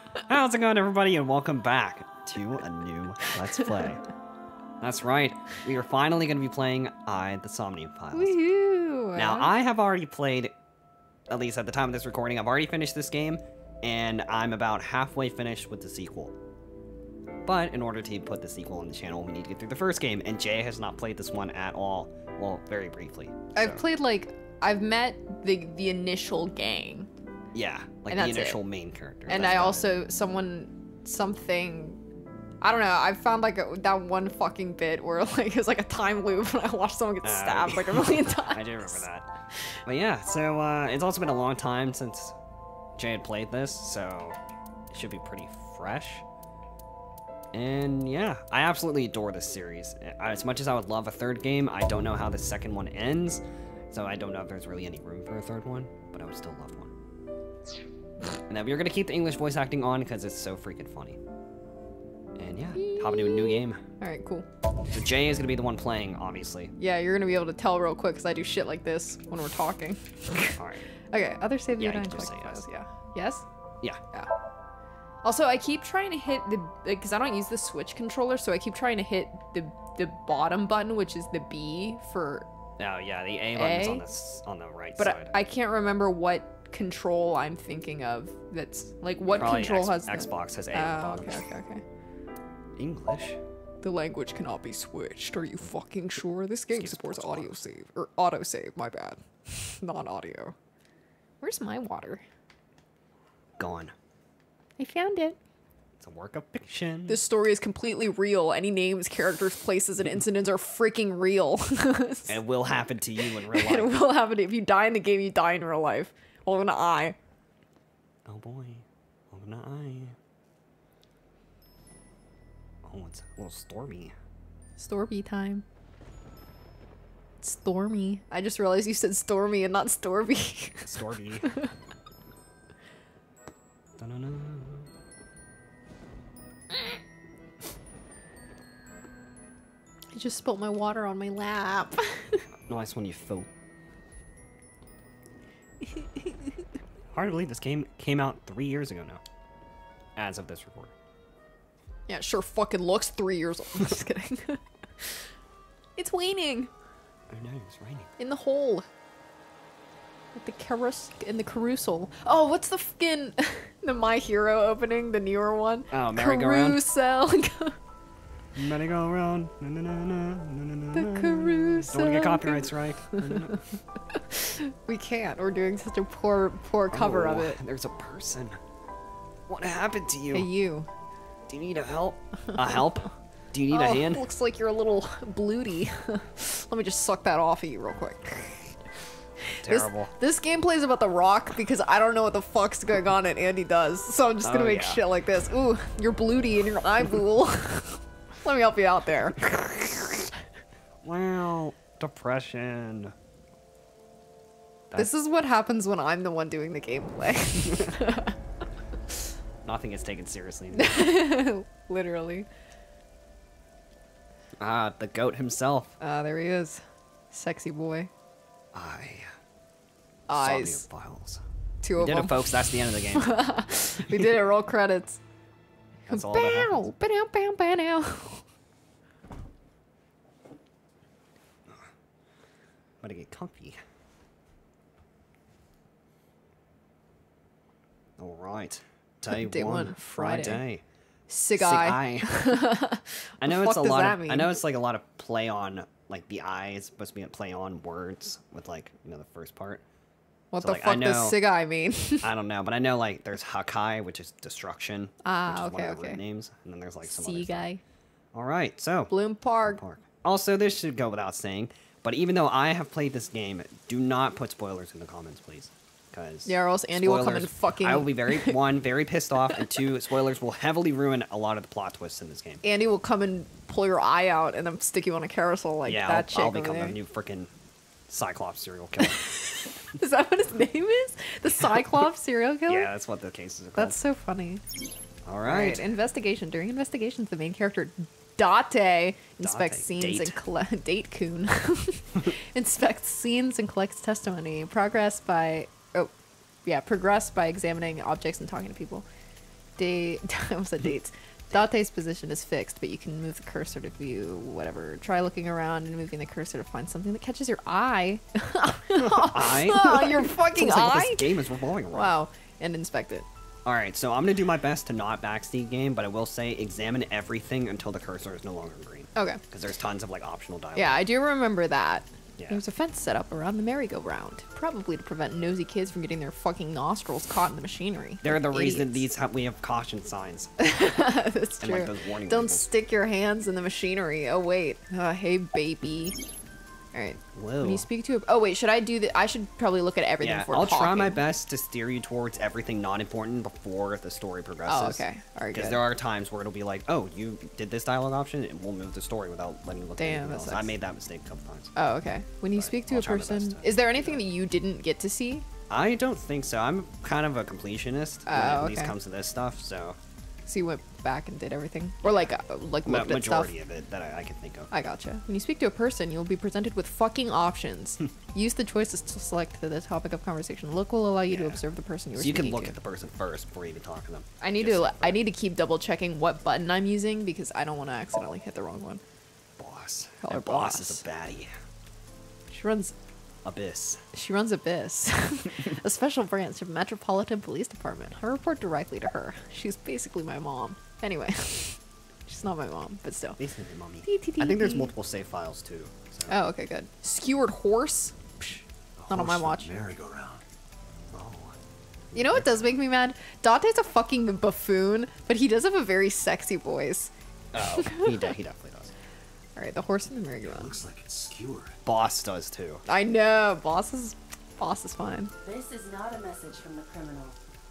How's it going, everybody, and welcome back to a new Let's Play. That's right, we are finally going to be playing I, the Somnium Files. Woohoo! Now, I have already played, at least at the time of this recording, I've already finished this game, and I'm about halfway finished with the sequel. But in order to put the sequel on the channel, we need to get through the first game, and Jay has not played this one at all. Well, very briefly. I've played like I've met the the initial gang, Yeah, like the that's it. initial main character. and I about it. also someone something. I don't know. I found like a, that one fucking bit where like it was like a time loop, and I watched someone get Uh, stabbed like a million times. I do remember that. But yeah, so uh, it's also been a long time since Jay had played this, so it should be pretty fresh. And yeah, I absolutely adore this series. As much as I would love a third game, I don't know how the second one ends, so I don't know if there's really any room for a third one, but I would still love one. And then we're gonna keep the English voice acting on because it's so freaking funny. And yeah, hop into a new game. All right, cool. So Jay is gonna be the one playing, obviously. Yeah, you're gonna be able to tell real quick because I do shit like this when we're talking. All right. okay, other save Yeah, data just say files. Yeah. Yes. Yeah. Yeah. Also, I keep trying to hit the because I don't use the Switch controller, so I keep trying to hit the the bottom button, which is the B for. Oh yeah, the A button's on the on the right But side. I, I can't remember what control I'm thinking of. That's like what Probably control X- has the- Xbox has A Oh, okay, okay, okay. English. The language cannot be switched. Are you fucking sure? This game supports audio save or auto save. My bad, non-audio. Where's my water? Gone. I found it. It's a work of fiction. This story is completely real. Any names, characters, places, and incidents are freaking real. it will happen to you in real life. it will happen. If you die in the game, you die in real life. Well, an eye. oh boy. Oh no. Oh, it's a little stormy. Stormy time. Stormy. I just realized you said stormy and not stormy. Stormy. Da-na-na. I just spilt my water on my lap. nice one, you feel. Hard to believe this game came out three years ago now. As of this recording. yeah, it sure fucking looks three years old. just kidding. it's waning Oh no, it's raining. in the hole. With the carus in the carousel. Oh, what's the fucking the My Hero opening, the newer one? Oh, merry-go-round? Carousel. Merry go round. Na, na, na, na, na, na, The na. carousel Don't want to get copyright strike. we can't. We're doing such a poor, poor cover of Oh, it. There's a person. What happened to you? Hey, you. Do you need a help? A help? Do you need a oh, hand? looks like you're a little blooty. Let me just suck that off of you real quick. This- Terrible. This, gameplay is about the rock because I don't know what the fuck's going on and Andy does. So I'm just gonna Oh, make yeah. shit like this. Ooh, you're blooty and your eye bool. Let me help you out there. Wow. Depression. This is what happens when I'm the one doing the gameplay. Nothing is taken seriously. Literally. ah, the goat himself. Ah, there he is. Sexy boy. I. Eyes. Somnium Files. Two We of did them. it, folks. That's the end of the game. we did it. Roll credits. That's all that happens. Bow, ba-dow, bow, ba-dow. I'm gonna get comfy. All right. Day, Day one, one, Friday. Friday. Sig eye. I know it's a lot of. I know it's like a lot of play on like the eye is supposed to be a play on words with like you know the first part. What So, the like, fuck does know- Sig eye mean? I don't know, but I know like there's Hakai, which is destruction. Ah, which is one of the okay. names, and then there's like some other Sea guy. All right, so Bloom Park. Park. Also, this should go without saying, but even though I have played this game, do not put spoilers in the comments, please. Because Yeah, or else Andy will come and fucking- I will be very one very pissed off, and two spoilers will heavily ruin a lot of the plot twists in this game. Andy will come and pull your eye out and then stick you on a carousel like yeah, that I'll, I'll become there. a new freaking Cyclops serial killer. Is that what his name is? The Cyclops serial killer? yeah, that's what the cases are called. That's so funny. All right. Investigation. During investigations, the main character Date inspects Date. scenes Date. and collect date coon inspects scenes and collects testimony. Progress by oh yeah, progress by examining objects and talking to people. Date. I almost said dates. Date's position is fixed, but you can move the cursor to view whatever. Try looking around and moving the cursor to find something that catches your eye. Eye? Oh, your fucking Sounds like eye. this game is revolving around. Wow. And inspect it. All right, so I'm gonna do my best to not backseat game, but I will say examine everything until the cursor is no longer green, Okay. because there's tons of like optional dialogue. Yeah, I do remember that. Yeah. There's a fence set up around the merry-go-round, probably to prevent nosy kids from getting their fucking nostrils caught in the machinery. They're the reason these have, we have caution signs. That's and, true. like, those warning Don't labels. stick your hands in the machinery. Oh wait. Uh, hey baby. All right. Whoa. When you speak to a oh wait, should I do that? I should probably look at everything Yeah, I'll try my best to steer you towards everything not important before the story progresses. Oh, okay. All right, Because there are times where it'll be like, oh, you did this dialogue option, and we'll move the story without letting you look at Damn, anything else. sucks. I made that mistake a couple times. Oh okay. When you But speak to I'll a try my best person, to is there anything that. you didn't get to see? I don't think so. I'm kind of a completionist when Oh, it at least okay. comes to this stuff, so See went back and did everything, or like uh, like ma- looked at stuff. majority of it that I, I can think of. I gotcha. When you speak to a person, you'll be presented with fucking options. Use the choices to select the topic of conversation. Look will allow you to Yeah. observe the person you were So you can speaking look to. at the person first before you even talk to them. I need to. I need to keep double checking what button I'm using because I don't want to accidentally hit the wrong one. boss. Call her That boss. is a baddie. She runs. Abyss. She runs Abyss, a special branch of Metropolitan Police Department. I report directly to her. She's basically my mom. Anyway, she's not my mom, but still. Basically, mommy. Dee, dee, I think there's multiple save files too. So. Oh, okay, good. Skewered horse. Psh, not on my watch. Merry-go-round. Oh. You know what does make me mad? Date's a fucking buffoon, but he does have a very sexy voice. Oh, he, de- he definitely does. All right, the horse in the merry-go-round. Looks like it's skewered. Boss does too. I know, boss is boss is fine. This is not a message from the criminal.